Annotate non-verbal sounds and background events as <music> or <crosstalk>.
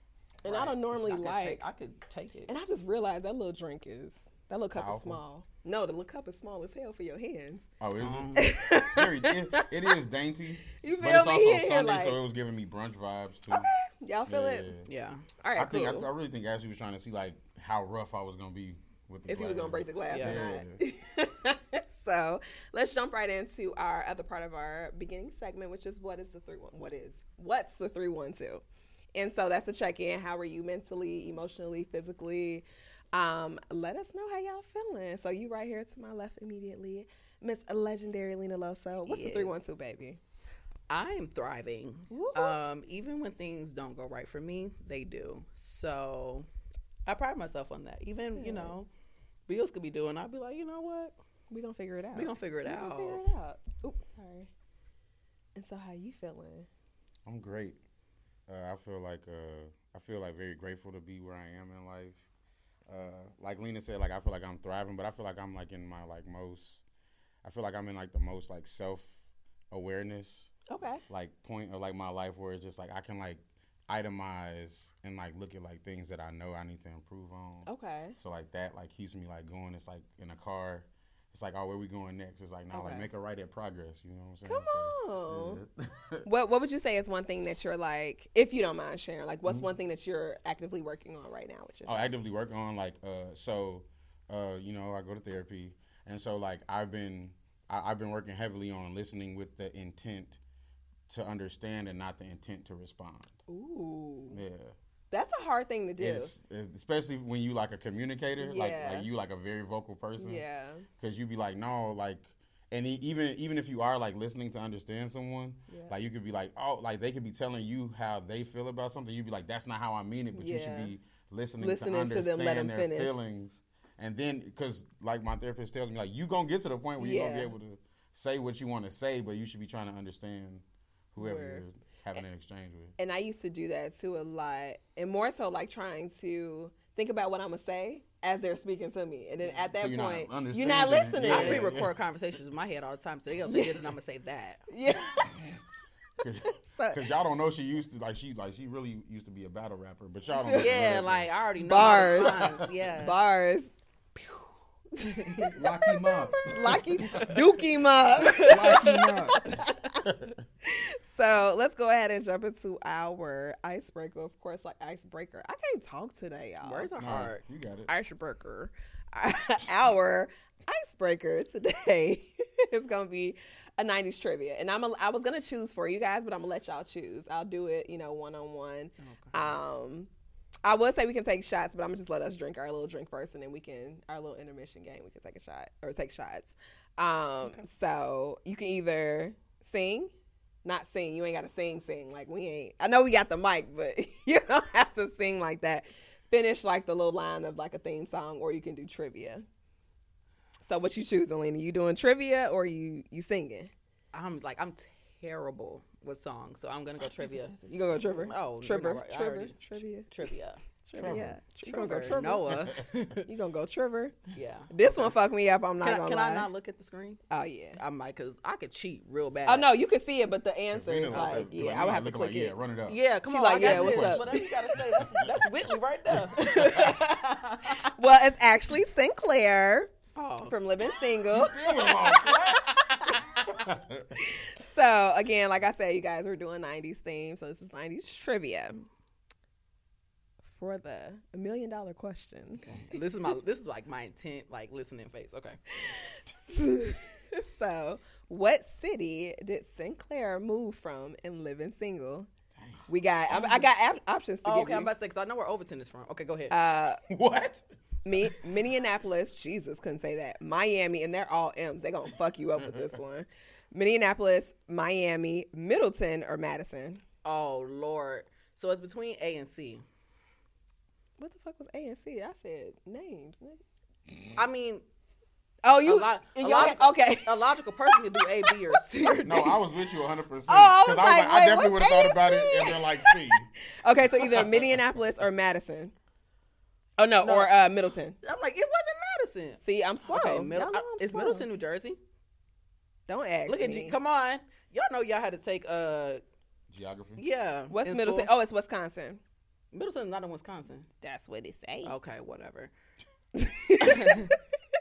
and I Right. don't normally I could like. take- I could take it. And I just realized that little drink is that little cup is Powerful. small. No, the little cup is small as hell for your hands. Oh, is <laughs> it? Very, it, it is dainty. You but Um, feel <laughs> it's me? also He in here Sunday, like- so it was giving me brunch vibes too. Y'all feel it? Yeah. All right, I think cool. I, I really think Ashley was trying to see like how rough I was gonna be with the if he was gonna break the glass Yeah. <laughs> or not. so let's jump right into our other part of our beginning segment, which is what is the three one? What is what's the three one two? And so that's a check in. How are you mentally, emotionally, physically? Um, let us know how y'all feeling. So you right here to my left immediately, Miss Legendary Lena Loso. What's the Yes. three one two, baby? I'm thriving. Woo. Um, even when things don't go right for me, they do. So I pride myself on that. Even, you Good. know, bills could be doing, I'd be like, you know what? We gonna figure it out. we gonna figure it We out. Figure it out. Oops, sorry. And so how you feeling? I'm great. Uh, I feel like uh, I feel like very grateful to be where I am in life. Uh, like Lena said, like I feel like I'm thriving, but I feel like I'm like in my like most. I feel like I'm in like the most like self awareness Okay. like point of like my life where it's just like I can like itemize and like look at like things that I know I need to improve on. Okay. So like that like keeps me like going. It's like in a car. It's like oh where we going next? It's like now Okay. like make a right at progress. You know what I'm saying? Come So, on. yeah. What What would you say is one thing that you're like, if you don't mind sharing, like Mm-hmm. what's one thing that you're actively working on right now? Which is I'll actively work on like uh so uh you know I go to therapy and so like I've been I, I've been working heavily on listening with the intent to understand and not the intent to respond. ooh, Yeah. that's a hard thing to do. It's, it's- especially when you like a communicator, like Yeah. like you like a very vocal person. Yeah, Because you be like, no, like, and e- even even if you are like listening to understand someone, Yeah. like you could be like, oh, like they could be telling you how they feel about something. You'd be like, that's not how I mean it, but you Yeah. should be listening, Listening to to them, understand let them their finish. feelings. And then, because like my therapist tells me, like you gonna get to the point where you're gonna Yeah. be able to say what you want to say, but you should be trying to understand whoever Word. you're having an exchange with. and I used to do that too a lot, and more so like trying to think about what I'm gonna say as they're speaking to me, and then at that So you're not point you're not understanding listening. it. I Yeah. pre-record conversations in my head all the time, so they gonna say this and I'm gonna say that. <laughs> Yeah, <laughs> Because y'all don't know she used to like she like she really used to be a battle rapper, but y'all don't. know she Yeah, was. like I already know. Bars. how to sign. <laughs> Yeah. bars. lock <laughs> him up, Lucky, duke him up. lock him up. <laughs> So let's go ahead and jump into our icebreaker. Of course, like icebreaker. I can't talk today, y'all. Words are No, hard. you got it. icebreaker. <laughs> our icebreaker today <laughs> is gonna be a '90s trivia, and I'm a, I was gonna choose for you guys, but I'm gonna let y'all choose. I'll do it, you know, one on one. Um, I would say we can take shots, but I'm gonna just let us drink our little drink first, and then we can our little intermission game. We can take a shot or take shots. Um, so you can either sing, not sing. You ain't gotta sing, sing. Like we ain't. I know we got the mic, but <laughs> you don't have to sing like that. Finish like the little line of like a theme song, or you can do trivia. So what you choose, Elena? You doing trivia or you you singing? I'm like I'm terrible with songs, so I'm gonna go trivia. <laughs> You gonna go trivia? Oh, you're trivia, not right. I trivia, already- trivia, Trivia. trivia. You gonna go Trevor, trivia? Noah. <laughs> You gonna go trivia? <laughs> Yeah. This one fucked me up. I'm not Can, I, gonna can lie. I not look at the screen? Oh yeah. I'm like, cause I could cheat real bad. Oh no, you can see it, but the answer Lena is like like, that. yeah, Like, I would Lena have to look click like, it. yeah, run it up. Yeah, come She on. like, I got yeah, what's this. up? Whatever you gotta say, that's, that's Whitley right there. <laughs> Well, it's actually Sinclair oh, from Living Single. Still would've lost. so again, like I said, you guys were doing '90s theme, so this is '90s trivia for the million dollar question. this is my this is like my intent, like listening face. Okay. <laughs> so, what city did Sinclair move from in Living Single? We got. I, I got op- options to Oh, give okay, you. I'm about to say 'cause I know where Overton is from. Okay, go ahead. uh, <laughs> what? Me, Minneapolis, Jesus couldn't say that. Miami, and they're all M's. They're gonna fuck you up with <laughs> this one. Minneapolis, Miami, Middleton, or Madison. oh Lord. So it's between A and C. What the fuck was A and C? I said names. nigga. I mean, Oh, you. a, lo- a, y'all- logical, <laughs> okay. a logical person could do A, B, or <laughs> C. Or D. No, I was with you 100. percent Oh, I was like, I wait, definitely what would have thought they about it said? and been like, <laughs> see, Oh. Okay, so either Minneapolis or Madison. Oh no, No. or uh, Middleton. I'm like, it wasn't Madison. See, I'm slow. Okay, middle, Y'all know I- I'm is slow. Middleton, New Jersey? Don't ask. Look at me. you. Come on. Y'all know y'all had to take uh geography. yeah. What's in Middleton? school. Oh, it's Wisconsin. Middleton's not in Wisconsin. That's what it say. Okay, whatever.